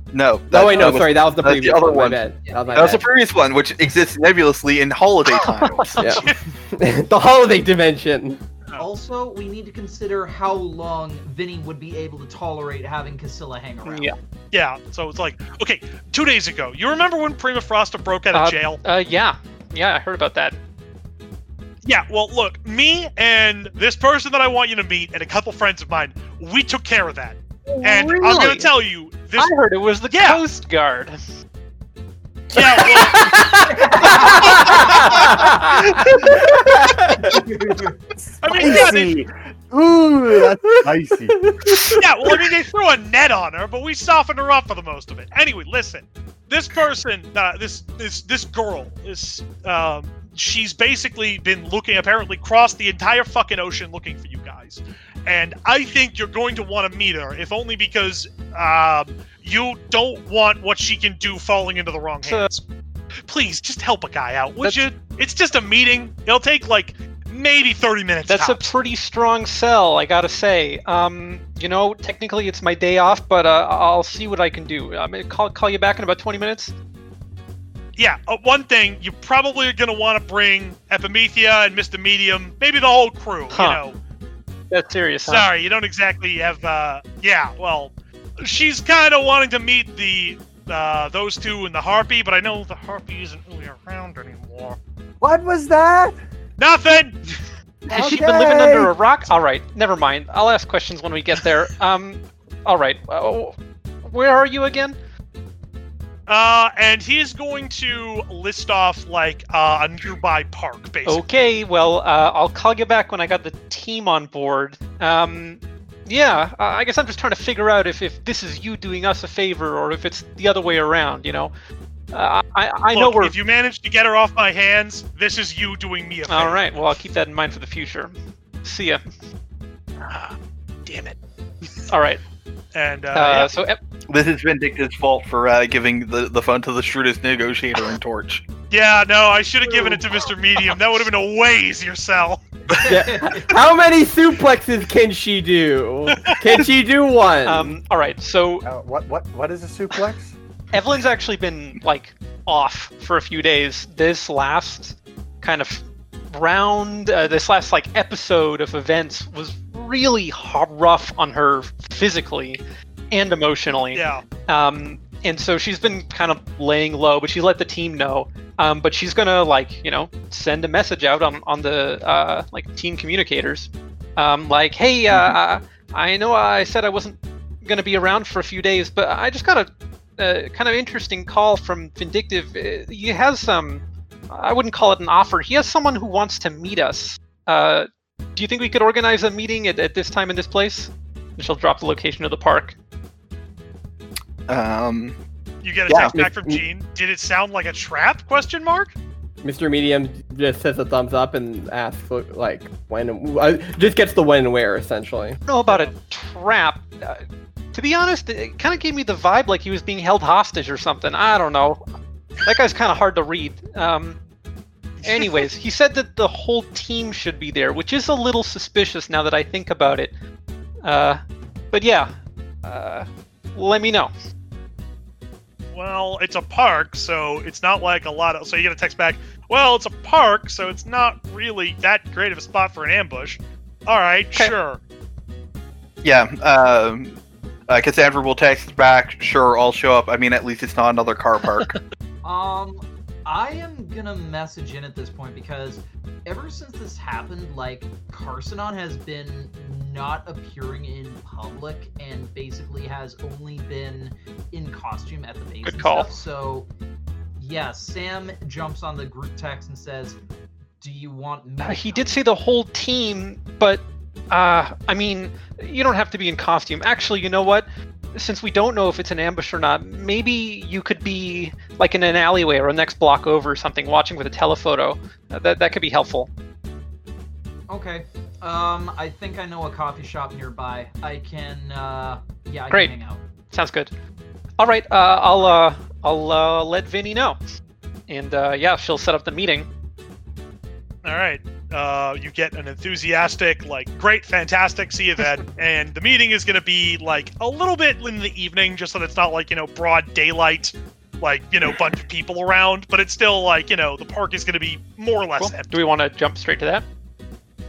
No. Oh wait, no, was- sorry, that was the that's the previous other one. My one. bad. That was my That was the previous one, which exists nebulously in holiday times. yeah. the holiday dimension. Also, we need to consider how long Vinny would be able to tolerate having Casilla hang around. Yeah. Yeah, so it's like, okay, two days ago, you remember when Prima Frosta broke out of Uh, jail? Uh, yeah, yeah, I heard about that. Yeah, well, look, me and this person that I want you to meet and a couple friends of mine, we took care of that. And I'm Really? gonna tell you, this. I heard it was the Yeah. Coast Guard. Yeah, well, I mean, yeah, they, Ooh, that's spicy. yeah, well, I mean, they threw a net on her, but we softened her up for the most of it. Anyway, listen, this person, uh, this this this girl, this um, she's basically been looking, apparently, crossed the entire fucking ocean looking for you guys, and I think you're going to want to meet her, if only because um, you don't want what she can do falling into the wrong hands. Please, just help a guy out, would you? It's just a meeting. It'll take like maybe 30 minutes. That's a pretty strong sell, I gotta say. Um, you know, technically it's my day off, but uh, I'll see what I can do. I'm gonna call call you back in about 20 minutes. yeah, uh, one thing you probably are gonna want to bring Epimethea and Mr. Medium, maybe the whole crew. Huh. You know, That's serious, huh? sorry, you don't exactly have. uh Yeah, well, she's kind of wanting to meet the uh those two and the harpy, but I know the harpy isn't really around anymore. What was that? Nothing. Has she been living under a rock? All right, never mind. I'll ask questions when we get there. Um, all right. Uh, where are you again? Uh, and he's going to list off like uh, a nearby park, basically. Okay, well, uh, I'll call you back when I got the team on board. Um, yeah, I guess I'm just trying to figure out if, if this is you doing us a favor or if it's the other way around, you know? Uh, I, I know we're. If you manage to get her off my hands, this is you doing me a favor. All right, well, I'll keep that in mind for the future. See ya. Ah, damn it. All right. And uh, Uh, yeah. So, Ep- This is Vindictive's fault for uh, giving the, the phone to the shrewdest negotiator in Torch. yeah, no, I should have given it to Mr. Medium. That would have been a way easier sell. Yeah. How many suplexes can she do? Can she do one? um, all right, so Uh, what what what is a suplex? Evelyn's actually been like off for a few days. This last kind of round, uh, this last like episode of events was really h- rough on her physically and emotionally. Yeah. Um, and so she's been kind of laying low, but she let the team know. Um, but she's gonna like you know send a message out on on the uh, like team communicators, um, like hey, uh, I know I said I wasn't gonna be around for a few days, but I just got a, a kind of interesting call from Vindictive. Uh, He has some, I wouldn't call it an offer. He has someone who wants to meet us. Uh, do you think we could organize a meeting at, at this time in this place? And she'll drop the location of the park. Um, You get a Yeah. text back from Gene. Did it sound like a trap? Question mark. Mr. Medium just says a thumbs up and asks like when uh, just gets the when and where essentially. don't know about a trap. Uh, to be honest, it kind of gave me the vibe like he was being held hostage or something. I don't know. That guy's kind of hard to read. Um, anyways, he said that the whole team should be there, which is a little suspicious now that I think about it. Uh, but yeah, uh, let me know. Well, it's a park, so it's not like a lot of. So you get a text back. Well, it's a park, so it's not really that great of a spot for an ambush. All right, Okay. sure. yeah. Um, uh, Cassandra will text back. Sure, I'll show up. I mean, at least it's not another car park. Um, I am gonna message in at this point because ever since this happened, like Carsonon has been not appearing in public and basically has only been in costume at the base Good call. stuff. So, yeah, Sam jumps on the group text and says, "Do you want me?" Uh, he did say the whole team, but uh, I mean, you don't have to be in costume. Actually, you know what? Since we don't know if it's an ambush or not, maybe you could be like in an alleyway or a next block over or something, watching with a telephoto. Uh, that that could be helpful. Okay. Um, I think I know a coffee shop nearby. I can. uh Yeah, I Great. can hang out. Sounds good. All right, uh, I'll uh, I'll uh, let Vinny know, and uh, yeah, she'll set up the meeting. All right. Uh, you get an enthusiastic, like, great, fantastic, see you then. and the meeting is going to be, like, a little bit in the evening, just so that it's not, like, you know, broad daylight, like, you know, bunch of people around. But it's still, like, you know, the park is going to be more or less Cool. empty. Do we want to jump straight to that?